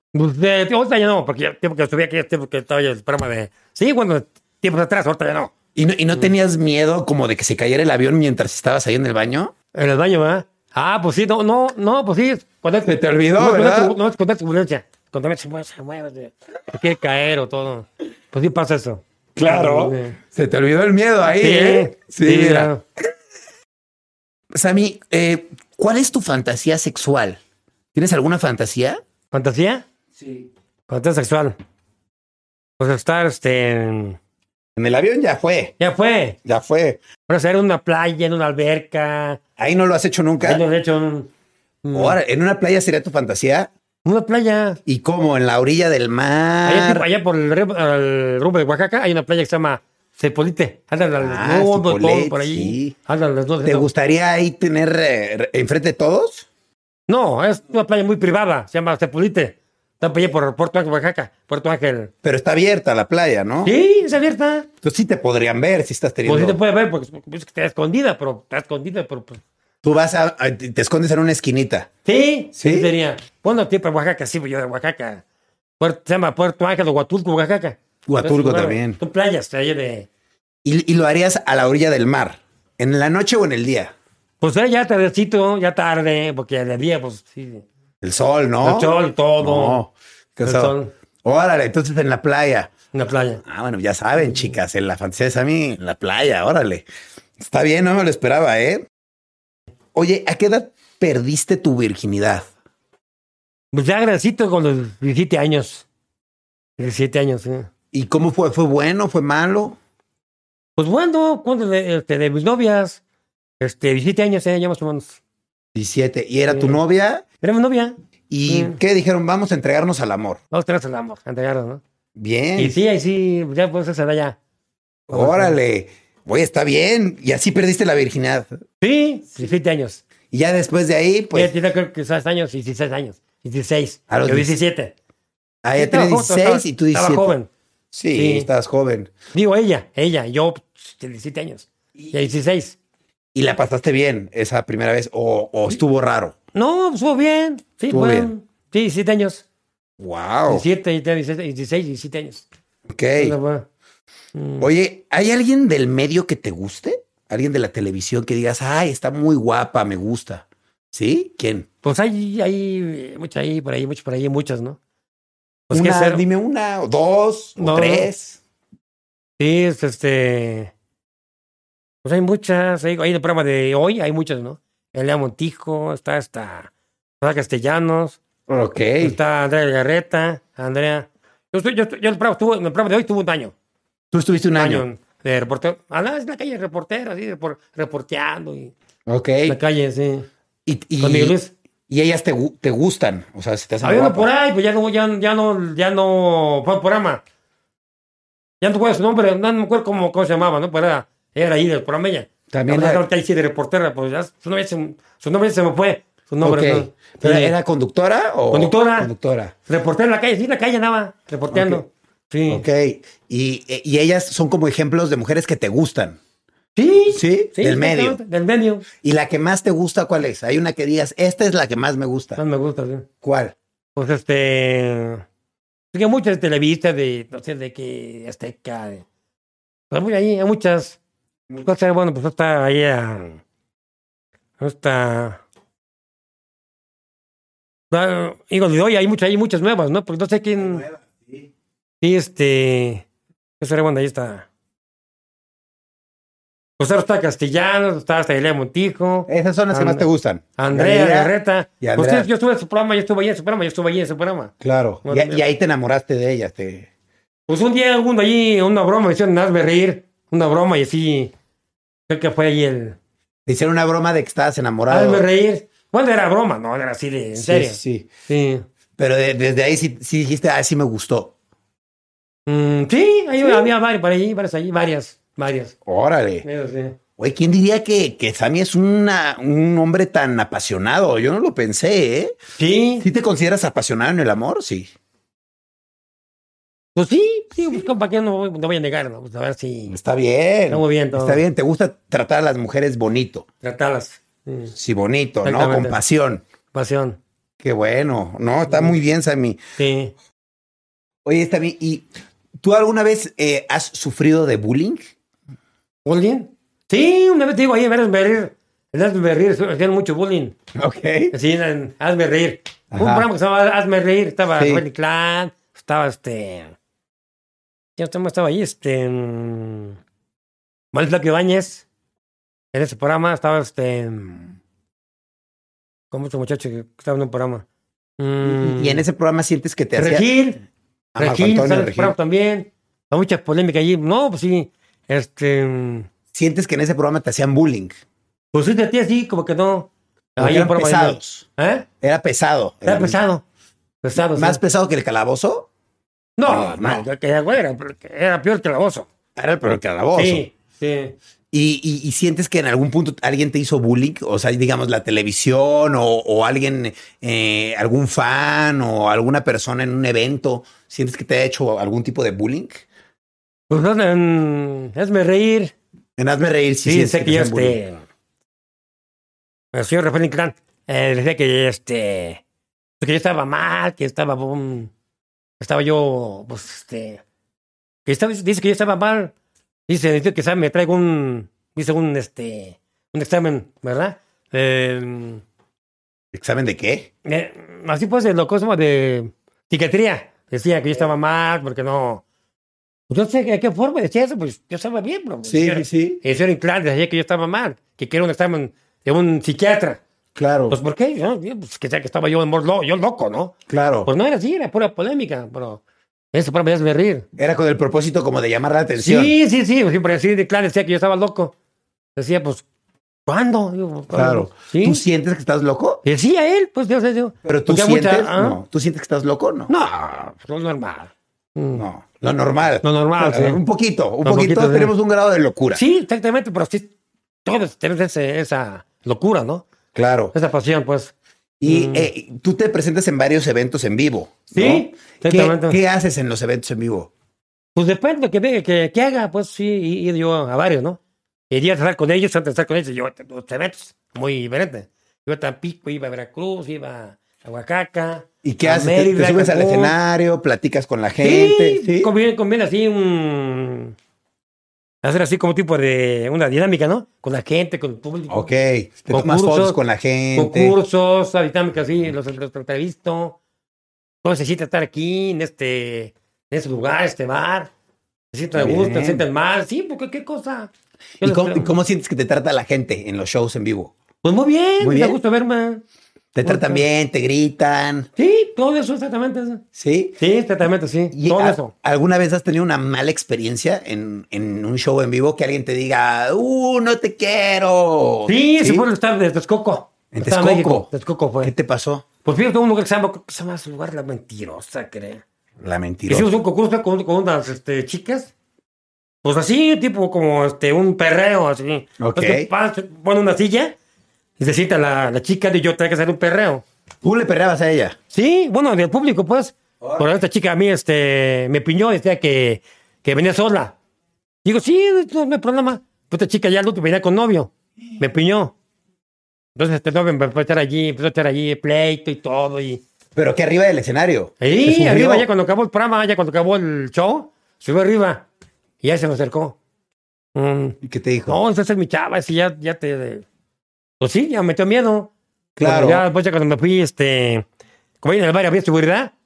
Pues, de- ahorita ya no, porque ya tiempo que subí aquí, tiempo que estaba yo el programa de. Sí, bueno, tiempos atrás, ahorita ya no. ¿Y no, y no tenías miedo como de que se cayera el avión mientras estabas ahí en el baño? En el baño, ¿verdad? Ah, pues sí, no, no, no, pues sí. Cuando es- Se te olvidó, no, cuando es ¿verdad? tu- No es cuando es turbulencia. Cuando también se mueve, se mueve, se, se quiere caer o todo. Pues sí pasa eso. Sí. Se te olvidó el miedo ahí. Sí, ¿eh? Sí, sí, mira. claro. Sammy, eh, ¿cuál es tu fantasía sexual? ¿Tienes alguna fantasía? ¿Fantasía? Sí. Fantasía sexual. Pues estar, este. En el avión ya fue. Ya fue. Ya fue. Ahora ser en una playa, en una alberca. Ahí no lo has hecho nunca. Hemos hecho un- un- Ahora, en una playa sería tu fantasía. una playa. ¿Y cómo? En la orilla del Allá, tipo, mar. allá por el, río- el rumbo de Oaxaca hay una playa que se llama Cepolite. Andan al Ah, desnudo, todo Cepolite, por ahí. sí. Andan al desnudo. ¿Te gustaría ahí tener eh, re- enfrente de todos? No, es una playa muy privada, se llama Tepulite. Está por allá por Puerto Ángel, Oaxaca, Puerto Ángel. Pero está abierta la playa, ¿no? Sí, es abierta. Entonces sí te podrían ver si estás teniendo. Pues sí te puede ver, porque es que está escondida, pero está escondida, pero pues. Tú vas a, a- te escondes en una esquinita. Sí, ¿Sí? sí tenía. Bueno, tipo en Oaxaca, sí, pues yo de Oaxaca. Puerto- se llama Puerto Ángel o Huatulco, Oaxaca. Huatulco Entonces, claro, también. Son playas ahí de. Y, y lo harías a la orilla del mar. ¿En la noche o en el día? Pues eh, ya tardecito, ya tarde, porque de día, pues sí. El sol, ¿no? El sol, todo. Oh. No. ¿Qué El sol? sol. Órale, entonces en la playa. Una playa. Ah, bueno, ya saben, chicas, en la fantasía de Sammy, en la playa, órale. Está bien, no me lo esperaba, ¿eh? Oye, ¿a qué edad perdiste tu virginidad? Pues ya agradecito con los 17 años. 17 años, sí. ¿Y cómo fue? ¿Fue bueno? ¿Fue malo? Pues bueno, cuando de, este, de mis novias, este, 17 años, eh, ya más o menos. 17. ¿Y era tu Sí. novia? Era mi novia. ¿Y Sí. qué dijeron? Vamos a entregarnos al amor. Vamos tres al amor, a entregarnos, ¿no? Bien. Y sí, ahí sí, ya pues esa edad ya. Órale. Oye, está bien. Y así perdiste la virginidad. Sí, 17 años. Y ya después de ahí, Pues, pues, ya tenía creo que 16 años, 16 años. 16. A los yo 16. 17. ahí Sí, ya tienes estaba joven, 16 y tú estaba- 17. Estaba joven. Sí, Sí. estás joven. Digo, ella, ella, yo, pues, 17 años. Y a 16. ¿Y la pasaste bien esa primera vez o, o estuvo raro? No, pues, estuvo bien. Sí, Estuvo fueron- bien. Oh. Sí, 17 años. Wow. 17, 17, 16, 17 años. Ok. Bueno, bueno. Mm. Oye, ¿hay alguien del medio que te guste? ¿Alguien de la televisión que digas, ay, está muy guapa, me gusta? ¿Sí? ¿Quién? Pues hay, hay muchas ahí, por ahí, muchas por ahí, muchas, ¿no? Pues qué Una, ser. Dime una, o dos, o No. tres. Sí, es, este. Pues hay muchas. Hay, hay el programa de hoy, hay muchas, ¿no? Elia Montijo, está esta. Rosa Castellanos, Ok. está Andrea Garreta, Andrea. Yo, estoy- yo, estoy- yo el, programa estuvo- el programa de hoy tuvo un año. Tú estuviste un año. de reportero. Ah, no, es la calle de reportero, así, repor- reporteando. Y, Ok. la calle, sí. Y, y- Con Miguel Luis. y ellas te, gu- te gustan. O sea, se te hacen Había uno guapas. por ahí, pues ya no, ya, ya no, ya no fue un programa. Ya no recuerdo su nombre, no me acuerdo cómo, cómo se llamaba, ¿no? Pero era, era ahí del programa ella. También Ahora la- pues, ahorita ahí sí de reportera, pues ya su nombre se, su nombre se me fue. Su nombre. Ok. ¿no? ¿Pero Sí. era conductora o...? Conductora. Conductora. Reportera en la calle, sí, en la calle andaba, reporteando. Ok. Sí. Ok. Y, e, y ellas son como ejemplos de mujeres que te gustan. sí. Sí, del medio. exactamente, Del medio. ¿Y la que más te gusta cuál es? Hay una que digas, esta es la que más me gusta. Más me gusta, sí. ¿Cuál? Pues este. Es que muchas de Televisa, de, no sé, de que Azteca. De, pues muy ahí, hay muchas. Entonces, bueno, pues está ahí a. Está. Ah, Digo, de hoy hay muchas, hay muchas nuevas, ¿no? Porque no sé quién. Sí, este. Esa bueno, ahí está. Pues ahora está Castellanos, está hasta Elia Montijo. Esas son las que Anda. más te gustan. Eh, Andrea Galera. Garreta. y Andrea. Ustedes, yo estuve en su programa, yo estuve ahí en su programa, yo estuve ahí en su programa. Claro. Bueno, y, y ahí te enamoraste de ellas. Te... Pues un día uno allí, una broma, me hicieron hazme reír, una broma y así. Creo que fue ahí el. te hicieron una broma de que estabas enamorado. Hazme reír. Bueno, era broma, no, era así de. En Sí, serio. Sí. sí. Pero de- desde ahí sí, sí dijiste, ah, sí me gustó. Mm, sí, ahí había varias, para ahí, varias ahí, varias, varias. Órale. Eso sí. Güey, ¿quién diría que, que Sammy es una, un hombre tan apasionado? Yo no lo pensé, ¿eh? Sí, ¿Sí te consideras apasionado en el amor? Sí. pues sí, sí, pues, ¿para qué no voy, no voy a negar? No? Pues a ver si. Está bien. Está muy bien todo. Está bien. ¿Te gusta tratar a las mujeres bonito? Tratarlas. Sí. Sí, bonito, ¿no? Exactamente. Con pasión. Pasión. Qué bueno. No, está muy bien, Sammy. Sí. Oye, Sammy, ¿y tú alguna vez eh, has sufrido de bullying? ¿Bullying? Sí, una vez te digo ahí, en hazme reír. En hazme reír, hacían mucho bullying. Ok. Sí, en Hazme Reír. Ajá. Un programa que se llamaba Hazme Reír. Estaba Sí. Joel Clan, estaba este. Ya estaba, estaba ahí, este. mm, Manuel Flaquio Báñez. En ese programa estaba este. mm, Como otro muchacho que estaba en un programa. Mm, Y en ese programa sientes que te hacía... Regil. Ah, Marco Regil, Antonio estaba en ese Regil. programa también. Hay muchas polémicas allí. No, pues sí. Este. mm, Sientes que en ese programa te hacían bullying. Pues sí, de ti así, como que no. Porque Ahí un eran programa de- pesados. ¿Eh? Era pesado. Era pesado. Pesado. sí. ¿Más pesado que el calabozo? No, No, no, no. que era, güera, porque era peor que la oso. Era pero el calabozo. Sí, sí. ¿Y, y, y sientes que en algún punto alguien te hizo bullying? O sea, digamos, la televisión o, o alguien, eh, algún fan o alguna persona en un evento. ¿Sientes que te ha hecho algún tipo de bullying? Pues no, en- hazme reír. En Hazme Reír, si Sí, sientes sé que te yo hacen bullying. este. El señor Rafael Inclán eh, decía que este. Que yo estaba mal, que estaba. um, estaba yo. Pues este. Que estaba, dice que yo estaba mal. Dice, necesito que ¿sabe? me traigo un. Dice un este. Un examen, ¿verdad? Eh, ¿Examen de qué? Eh, así pues, de lo cosmo de psiquiatría. Decía que yo estaba mal, porque no. Pues Yo sé que- de qué forma decía eso, pues yo estaba bien, bro. El señor- sí. El señor Inclán decía que yo estaba mal, que quiero un examen de un psiquiatra. Claro, Pues, ¿por qué? Yo, yo, pues, que sea que estaba yo, en lo- yo loco, ¿no? claro. Pues no era así, era pura polémica, pero eso para me hace reír. Era con el propósito como de llamar la atención. Sí, sí, sí, pues, siempre así, Inclán decía que yo estaba loco. Decía, pues, ¿cuándo? Digo, pues, ¿cuándo? Claro. Sí. ¿Tú sientes que estás loco? Decía él, pues, yo sé, yo. Pero tú Porque hay sientes, mucha- ¿ah? no. ¿Tú sientes que estás loco? No. No, pues, lo normal. Mm. No. Lo normal. Lo normal, Ah, sí. Un poquito, Un un poquito. poquito, Todos sí. tenemos un grado de locura. Sí, exactamente, pero sí, todos tenemos ese- esa locura, ¿no? Claro. Esa pasión, pues. Y Mm. eh, tú te presentas en varios eventos en vivo. ¿no? Sí, ¿Qué, exactamente. qué haces en los eventos en vivo? Pues depende que, venga, que, que haga, pues sí, y- ir yo a varios, ¿no? Iría a trabajar con ellos, antes de estar con ellos, yo a los eventos, muy diferentes. Yo a Tampico, iba a Veracruz, iba a Oaxaca. ¿Y qué a haces? ¿Te- ¿Te, Mérida, subes al Cancún. escenario? ¿Platicas con la gente? Sí, Conviene, conviene así un... Hacer así como tipo de una dinámica, ¿no? Con la gente, con el público. Ok. Te tomas Concursos, fotos con la gente. concursos, la dinámica así, los, los entrevisto. No necesita estar aquí, en este, en este lugar, este bar. Se sienta de Bien. gusto, se sienta el mar. Sí, porque qué cosa. Yo ¿Y les cómo, creo. cómo sientes que te trata la gente en los shows en vivo? Pues muy bien, Muy me da bien. gusto verme. Te tratan bien, te gritan. Sí, todo eso es tratamiento. eso. Sí. Sí, tratamiento, sí. ¿Y todo a- eso. ¿Alguna vez has tenido una mala experiencia en, en un show en vivo que alguien te diga, uh, no te quiero? Sí, se fue al estado de Texcoco. En Estaba Texcoco. México. Texcoco fue. ¿Qué te pasó? Pues fíjate un lugar que se llama, creo que se llama ese lugar La Mentirosa, creo. La mentira. Hicimos un concurso con, con unas este, chicas. Pues así, tipo como este, un perreo, así. Ok. Es que pas- pone una silla y se sienta la, la chica y yo tengo que hacer un perreo. Tú le perreabas a ella. Sí, bueno, del público, pues. Pero esta chica a mí este, me piñó, decía que, que venía sola. Digo, sí, no, no hay problema. Pues esta chica ya al último venía con novio. Me piñó. Entonces este novio me empezó a estar allí, empezó a estar allí, pleito y todo. Y Pero que arriba del escenario. ¿Te ahí, sufrió? arriba, ya cuando acabó el programa, ya cuando acabó el show, subió arriba. Y ya se me acercó. Mm, ¿Y qué te dijo? no, esa es mi chava, es que ya, ya te. Pues sí, ya me metió miedo. Claro. Cuando Ya después, ya cuando me fui, este. Como ahí en el bar había seguridad,